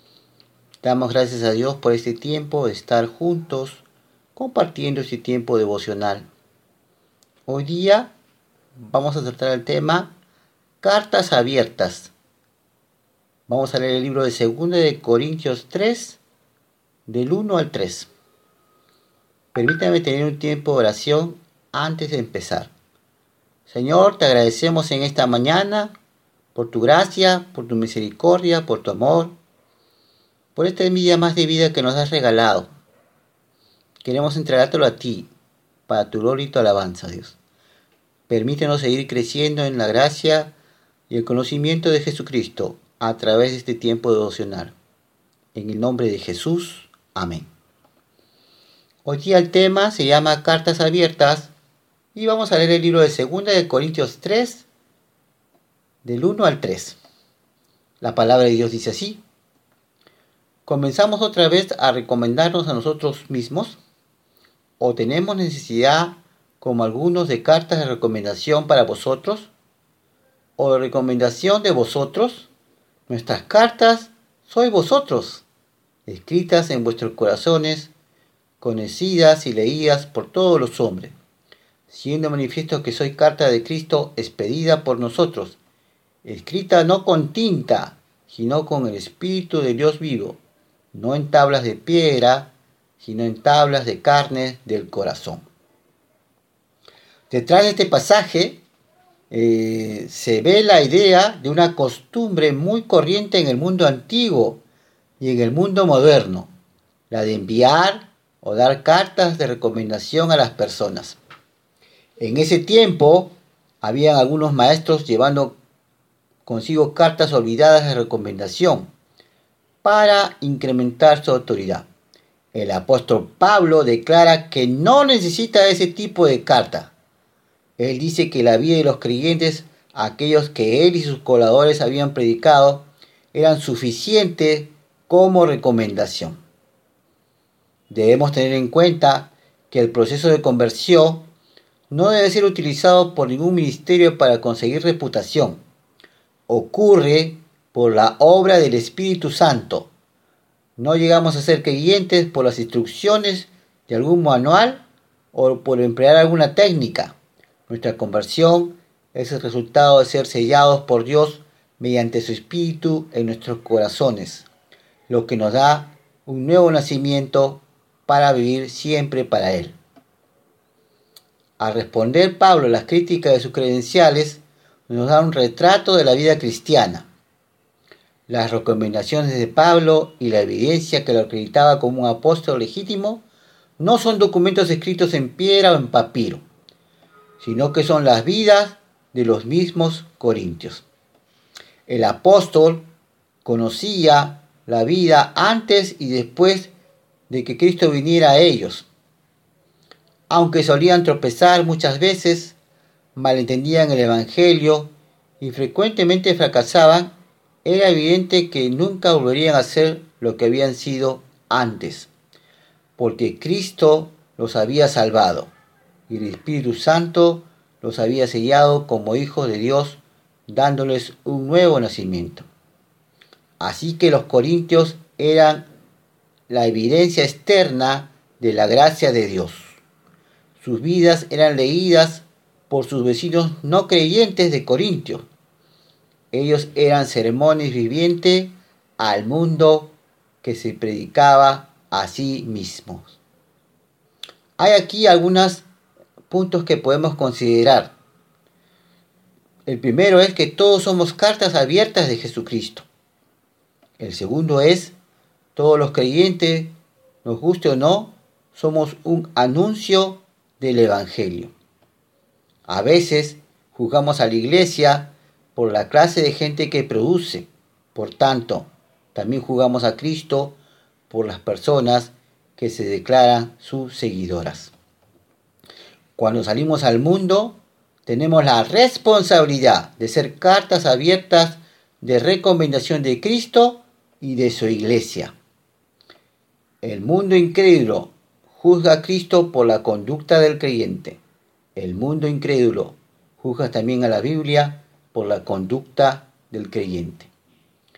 Damos gracias a Dios por este tiempo de estar juntos, compartiendo este tiempo devocional. Hoy día vamos a tratar el tema Cartas abiertas. Vamos a leer el libro de 2 de Corintios 3, del 1 al 3. Permítanme tener un tiempo de oración antes de empezar. Señor, te agradecemos en esta mañana por tu gracia, por tu misericordia, por tu amor, por este día más de vida que nos has regalado. Queremos entregártelo a ti, para tu gloria y tu alabanza, Dios. Permítenos seguir creciendo en la gracia y el conocimiento de Jesucristo a través de este tiempo devocional. En el nombre de Jesús, amén. Hoy día el tema se llama Cartas Abiertas y vamos a leer el libro de 2 de Corintios 3, del 1 al 3. La palabra de Dios dice así. ¿Comenzamos otra vez a recomendarnos a nosotros mismos? ¿O tenemos necesidad, como algunos, de cartas de recomendación para vosotros? ¿O de recomendación de vosotros? Nuestras cartas sois vosotros, escritas en vuestros corazones, conocidas y leídas por todos los hombres siendo manifiesto que soy carta de Cristo expedida por nosotros, escrita no con tinta, sino con el Espíritu de Dios vivo, no en tablas de piedra, sino en tablas de carne del corazón. Detrás de este pasaje eh, se ve la idea de una costumbre muy corriente en el mundo antiguo y en el mundo moderno, la de enviar o dar cartas de recomendación a las personas. En ese tiempo había algunos maestros llevando consigo cartas olvidadas de recomendación para incrementar su autoridad. El apóstol Pablo declara que no necesita ese tipo de carta. Él dice que la vida de los creyentes, aquellos que él y sus coladores habían predicado, eran suficientes como recomendación. Debemos tener en cuenta que el proceso de conversión no debe ser utilizado por ningún ministerio para conseguir reputación. Ocurre por la obra del Espíritu Santo. No llegamos a ser creyentes por las instrucciones de algún manual o por emplear alguna técnica. Nuestra conversión es el resultado de ser sellados por Dios mediante su Espíritu en nuestros corazones, lo que nos da un nuevo nacimiento para vivir siempre para Él. Al responder Pablo las críticas de sus credenciales, nos da un retrato de la vida cristiana. Las recomendaciones de Pablo y la evidencia que lo acreditaba como un apóstol legítimo no son documentos escritos en piedra o en papiro, sino que son las vidas de los mismos corintios. El apóstol conocía la vida antes y después de que Cristo viniera a ellos aunque solían tropezar muchas veces, malentendían el Evangelio y frecuentemente fracasaban, era evidente que nunca volverían a ser lo que habían sido antes, porque Cristo los había salvado y el Espíritu Santo los había sellado como hijos de Dios, dándoles un nuevo nacimiento. Así que los corintios eran la evidencia externa de la gracia de Dios. Sus vidas eran leídas por sus vecinos no creyentes de Corintio. Ellos eran sermones vivientes al mundo que se predicaba a sí mismos. Hay aquí algunos puntos que podemos considerar. El primero es que todos somos cartas abiertas de Jesucristo. El segundo es, todos los creyentes, nos guste o no, somos un anuncio del Evangelio. A veces juzgamos a la iglesia por la clase de gente que produce. Por tanto, también juzgamos a Cristo por las personas que se declaran sus seguidoras. Cuando salimos al mundo, tenemos la responsabilidad de ser cartas abiertas de recomendación de Cristo y de su iglesia. El mundo incrédulo juzga a Cristo por la conducta del creyente. El mundo incrédulo juzga también a la Biblia por la conducta del creyente.